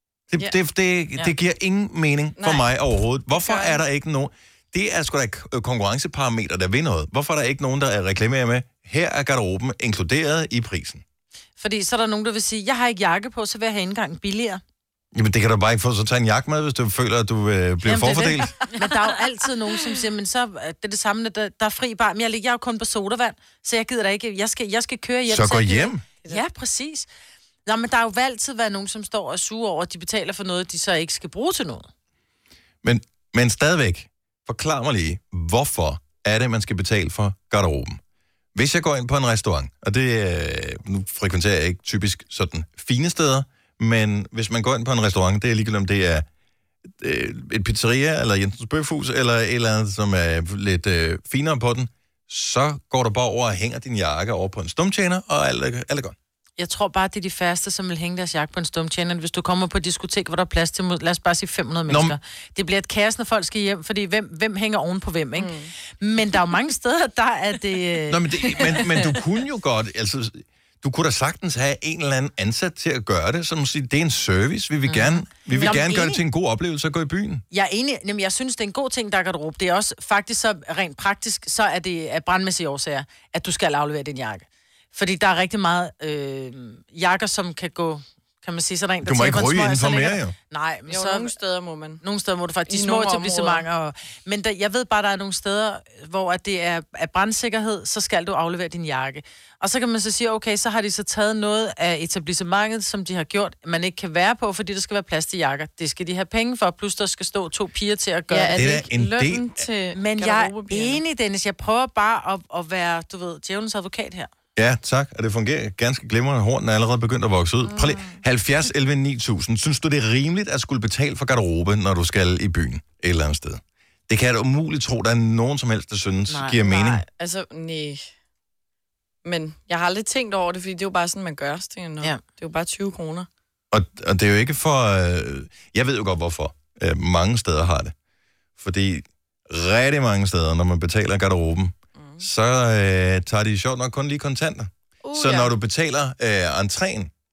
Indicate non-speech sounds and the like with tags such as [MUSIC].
Det, Ja. yeah. det, det, Ja. det giver ingen mening for Nej. Nej. mig overhovedet. Hvorfor er der ikke nogen... Det er sgu da k- øh, konkurrenceparameter, der ved noget. Hvorfor er der ikke nogen, der er reklamerer med, her er garderoben inkluderet i prisen? Fordi så er der nogen, der vil sige, jeg har ikke jakke på, så vil jeg have indgangen billigere. Jamen, det kan du bare ikke få. Så tag en jakke med, hvis du føler, at du øh, bliver Jamen, det er forfordelt. det. [LAUGHS] Men der er jo altid nogen, som siger, men så er det det samme, at der, der er fri bar. Men jeg, ligger- jeg er jo kun på sodavand, så jeg gider da ikke. Jeg skal, jeg skal køre hjem. Så jeg gå gider- hjem. Ja, præcis. Nå, men der har jo altid været nogen, som står og suger over, at de betaler for noget, de så ikke skal bruge til noget. Men, men stadigvæk, forklar mig lige, hvorfor er det, man skal betale for garderoben? Hvis jeg går ind på en restaurant, og det øh, nu frekventerer jeg ikke typisk sådan fine steder, men hvis man går ind på en restaurant, det er ligegyldigt, om det er øh, et pizzeria, eller Jensens Bøfhus, eller et eller andet, som er lidt øh, finere på den, så går du bare over og hænger din jakke over på en stumtjener, og alt er, alt er godt. Jeg tror bare, det er de færreste, som vil hænge deres jakke på en stumtjener. Hvis du kommer på et diskotek, hvor der er plads til, mod- lad os bare sige 500 Nå, mennesker. Det bliver et kaos, når folk skal hjem, fordi hvem, hvem hænger oven på hvem, ikke? Mm. Men der er jo mange steder, der er det... Nå, men, det, men, men [LAUGHS] du kunne jo godt, altså, du kunne da sagtens have en eller anden ansat til at gøre det, som siger, det er en service, vi vil gerne, vi vil Mm. Nå, men gerne gøre det enig. til en god oplevelse at gå i byen. Jeg er enig, jamen jeg synes, det er en god ting, der er garderobe. Det er også faktisk så rent praktisk, så er det af brandmæssige årsager, at du skal aflevere din jakke. Fordi der er rigtig meget øh, jakker, som kan gå, kan man sige, så rent. Du må ikke ryge indenfor mere, jo. Nej, men Jo, så... nogle steder må man. Nogle steder må du faktisk. I De nogle små etablissementer. områder. Og, men der, jeg ved bare, der er nogle steder, hvor at det er, er brandsikkerhed, så skal du aflevere din jakke. Og så kan man så sige, okay, så har de så taget noget af etablissementet, som de har gjort, man ikke kan være på, fordi der skal være plads til jakker. Det skal de have penge for, plus der skal stå to piger til at gøre Ja, er Det er da en del. til Men jeg er enig, Dennis. Jeg prøver bare at, at være, du ved, djævelens advokat her. Ja, tak. Og det fungerer ganske glimrende. Hornen er allerede begyndt at vokse ud. Prøv lige. Mm. 70 11 9000. Synes du, det er rimeligt at skulle betale for garderobe, når du skal i byen et eller andet sted? Det kan jeg da umuligt tro, der er nogen som helst, der synes, nej, giver mening. Nej, altså, nej. Men jeg har aldrig tænkt over det, fordi det er jo bare sådan, man gør. Så tænker, jeg, ja. Det er jo bare 20 kroner. Og, og det er jo ikke for... Øh, jeg ved jo godt, hvorfor øh, mange steder har det. Fordi rigtig mange steder, når man betaler garderoben, mm. så øh, tager de sjovt nok kun lige kontanter. Uh, så ja. når du betaler øh, entréen,